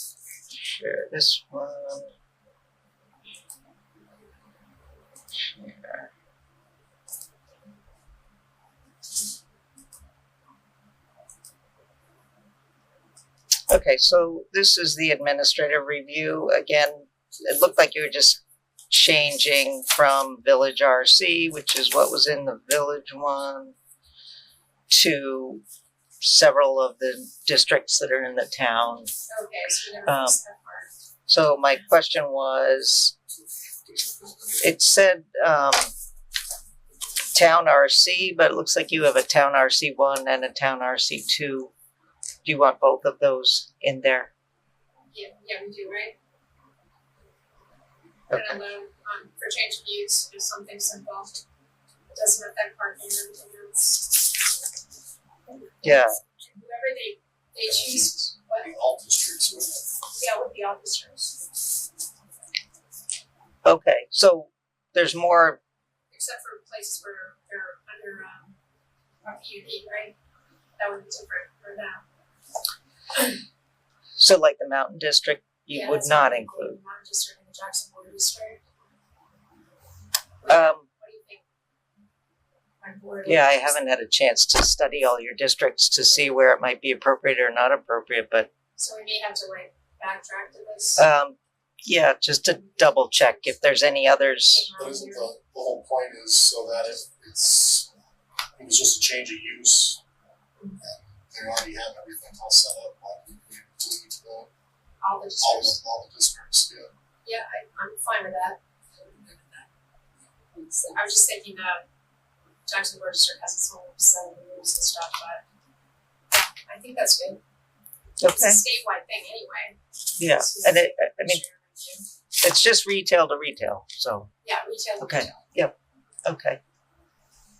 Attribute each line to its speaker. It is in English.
Speaker 1: Share this one. Share. Okay, so this is the administrative review. Again, it looked like you were just changing from Village RC, which is what was in the Village one, to several of the districts that are in the town.
Speaker 2: Okay, so we never
Speaker 1: Um,
Speaker 2: missed that part.
Speaker 1: So my question was, it said, um, town RC, but it looks like you have a town RC one and a town RC two. Do you want both of those in there?
Speaker 2: Yeah, yeah, we do, right?
Speaker 1: Okay.
Speaker 2: And alone, um, for change of use, if something's involved, it doesn't affect parking or anything else.
Speaker 1: Yeah,
Speaker 2: Whoever they, they choose, what,
Speaker 3: All districts with
Speaker 2: yeah, would be officers,
Speaker 1: okay, so there's more,
Speaker 2: except for places where they're under, um, a PUD, right? That would be different for that.
Speaker 1: so like the mountain district, you
Speaker 2: Yeah,
Speaker 1: would
Speaker 2: that's
Speaker 1: not
Speaker 2: I'm
Speaker 1: include.
Speaker 2: thinking, Not just in the Jackson Board District,
Speaker 1: Um,
Speaker 2: what do you think? My board.
Speaker 1: yeah, I haven't had a chance to study all your districts to see where it might be appropriate or not appropriate, but,
Speaker 2: So we may have to like backtrack to this.
Speaker 1: um, yeah, just to double check if there's any others.
Speaker 2: Take
Speaker 4: But
Speaker 2: my
Speaker 4: isn't the,
Speaker 2: theory.
Speaker 4: the whole point is so that if it's, it was just a change of use, and they already have everything all set up, like, we include the, all
Speaker 2: all the
Speaker 4: the,
Speaker 2: districts.
Speaker 4: all the districts, yeah.
Speaker 2: Yeah, I, I'm fine with that. I was just thinking that Jackson Board District has its own set of rules and stuff, but yeah, I think that's good. It's a
Speaker 1: Okay,
Speaker 2: statewide thing anyway.
Speaker 1: yeah, and it, I mean,
Speaker 2: Sure, thank you.
Speaker 1: it's just retail to retail, so,
Speaker 2: Yeah, retail.
Speaker 1: Okay.
Speaker 2: retail.
Speaker 1: okay.